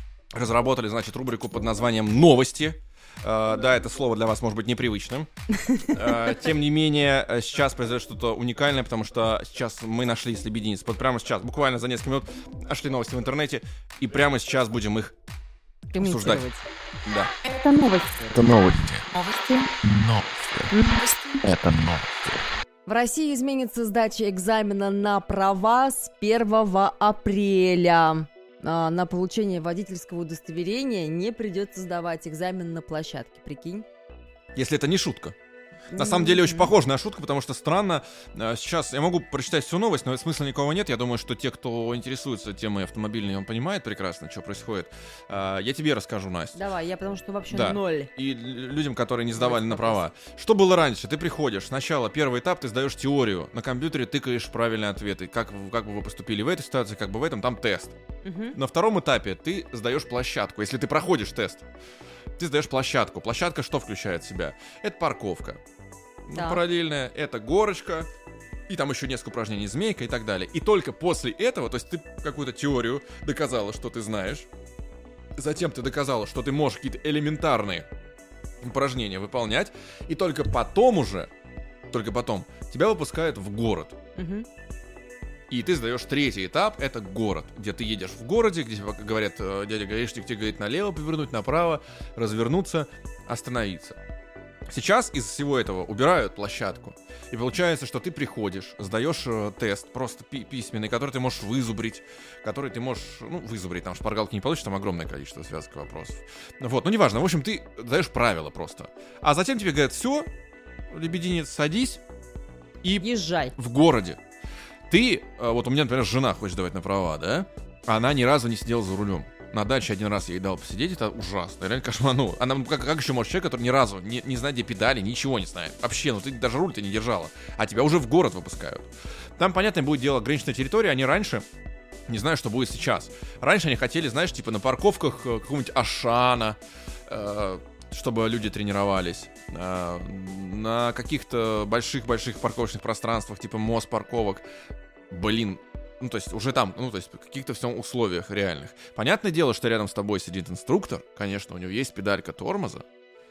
разработали, значит, рубрику под названием «Новости». Э, да, это слово для вас может быть непривычным. Э, Тем не менее, э, сейчас произойдет что-то уникальное, потому что сейчас мы нашли с Лебединец. Вот прямо сейчас, буквально за несколько минут, нашли новости в интернете, и прямо сейчас будем их... Комментировать. Да. Это новости. Это новости. Новости. Новости. Это новости. В России изменится сдача экзамена на права с 1 апреля. А, на получение водительского удостоверения не придется сдавать экзамен на площадке, прикинь. Если это не шутка. На самом деле очень Мгм. похоже на шутку, потому что странно. э, Сейчас я могу прочитать всю новость, но смысла никого нет. Я думаю, что те, кто интересуется темой автомобильной, он понимает прекрасно, что происходит. Э, Я тебе расскажу, Настя. Давай, я потому что вообще Да. ноль. И людям, которые не сдавали на права. Что было раньше? Ты приходишь, сначала первый этап, ты сдаешь теорию, на компьютере тыкаешь правильные ответы. Как, как бы вы поступили в этой ситуации, как бы в этом, там тест. Мгм. На втором этапе ты сдаешь площадку, если ты проходишь тест. Ты сдаешь площадку. Площадка что включает в себя? Это парковка. Да. Параллельная, это горочка, и там еще несколько упражнений, змейка и так далее. И только после этого, то есть ты какую-то теорию доказала, что ты знаешь, затем ты доказала, что ты можешь какие-то элементарные упражнения выполнять, и только потом уже, только потом, тебя выпускают в город. Мгм. И ты сдаешь третий этап, это город, где ты едешь в городе, где тебе говорят, э, дядя гаишник тебе говорит налево повернуть, направо, развернуться, остановиться. Сейчас из всего этого убирают площадку. И получается, что ты приходишь, сдаешь э, тест, просто пи- письменный, который ты можешь вызубрить, который ты можешь, ну, вызубрить, там шпаргалки не получишь, там огромное количество связок вопросов. Вот, ну, неважно, в общем, ты даешь правила просто. А затем тебе говорят, все, лебединец, садись, и Езжай. в городе. Ты, э, вот у меня, например, жена хочет давать на права, да? Она ни разу не сидела за рулем. На даче один раз я ей дал посидеть, это ужасно, реально кошмар. Ну, она, ну, как, как еще может человек, который ни разу не, не знает, где педали, ничего не знает. Вообще, ну ты даже руль-то не держала, а тебя уже в город выпускают. Там, понятно, будет дело ограниченной территории, они раньше не знаю, что будет сейчас. Раньше они хотели, знаешь, типа на парковках э, какого-нибудь Ашана, э, чтобы люди тренировались. Э, на каких-то больших-больших парковочных пространствах, типа мост парковок. Блин, ну, то есть уже там, ну, то есть в каких-то всем условиях реальных. Понятное дело, что рядом с тобой сидит инструктор, конечно, у него есть педалька тормоза,